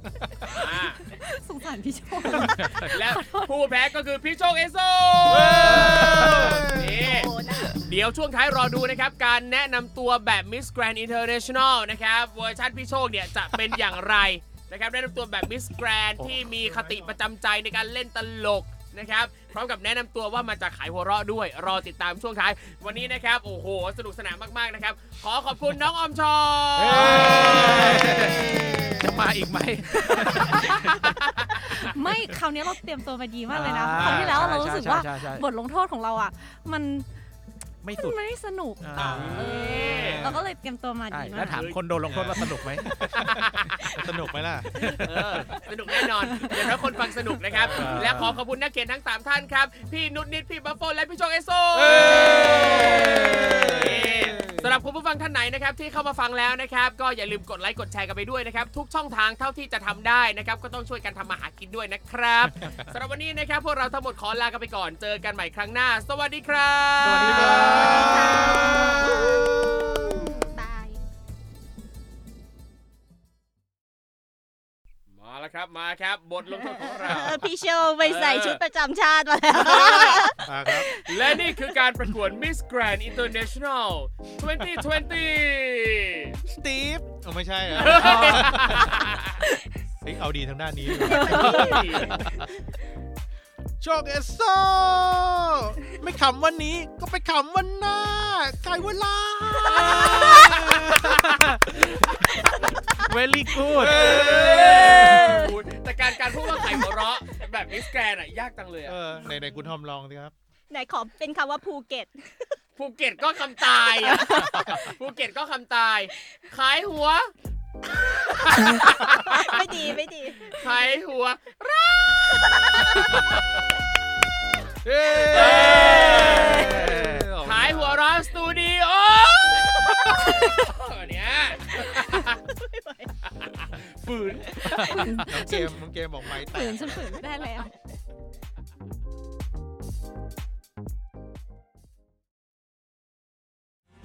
อ่า สงสารพี่โชค และผู้แพ้ก็คือพี่โชคเอโซนี่ โอ้นะ เดี๋ยวช่วงท้ายรอดูนะครับ การแนะนำตัวแบบ Miss Grand International นะครับ เวอร์ชันพี่โชคเนี่ยจะเป็นอย่างไรนะครับ แนะนำตัวแบบ Miss Grand ที่มีคติประจำใจในการเล่นตลกนะครับ พร้อมกับแนะนำตัวว่ามาจากขายหัวเราะด้วย รอติดตามช่วงท้าย วันนี้นะครับ โอ้โห สนุกสนานมาก ๆ นะครับ ขอขอบคุณน้องออมชอ เฮ้ จะมาอีกไหม ไม่คราวนี้เราเตรียมตัวมาดีมากเลยนะคราอ่าวที่แล้วเรารู้สึกว่า ใช่ใช่ใช่ใช่ บทลงโทษของเราอ่ะ มัน ไม่ มั สุ น ด ไม่สนุก อ่า เออเราก็เลยเตรียมตัวมา ใช่ ดีมา แล้ว ก ถามคนโดนลงโทษว่าสนุกไหม สนุกไหมล่ะ เออสนุกแน่นอนเดี๋ยวถ้าคนฟังสนุกนะครับ และขอขอบคุณนักเขียนทั้งสามท่านครับ พี่นุชนิด พี่บัฟโฟและพี่โชคเอโซ สำหรับคุณผู้ฟังท่านไหนนะครับที่เข้ามาฟังแล้วนะครับ ก็อย่าลืมกดไลค์กดแชร์กันไปด้วยนะครับ ทุกช่องทางเท่าที่จะทำได้นะครับ ก็ต้องช่วยกันทำมาหากินด้วย นะครับ สำหรับวันนี้นะครับ พวกเราทั้งหมดขอลากันไปก่อนเจอกันใหม่ครั้งหน้า สวัสดีครับ สวัสดีครับ บาย มาแล้วครับมาครับ บทลงโทษของเรา เออพี่โชคไปใส่ชุดประจำชาติมาแล้ว อ่าครับ และนี่คือการประกวด Miss Grand International 2020 สตีฟเอาไม่ใช่เหรอเฮ้ยเอาดีทางด้านนี้ดีกว่า โชคเอสโซ ไม่ขำวันนี้ก็ไปขำวันหน้าไกลเวลา very good แต่การการพูดว่าไข่หัวเราะแบบมิสแกรนอะยากจังเลย เอ อะ อไหนๆคุณทอมลองสิครับ ไหนขอเป็นคำว่าภูเก็ต ภูเก็ตก็คำตาย อะภูเก็ตก็คำตาย ขายหัว ไม่ดีไม่ดี ขายหัว เย้ ขายหัวเร้อนสตูดิ โอเนี่ยฝืน น้องเกมน้องเกมบอกไม่แต ฝื ก นฉันฝืนไม่ได้แล้ว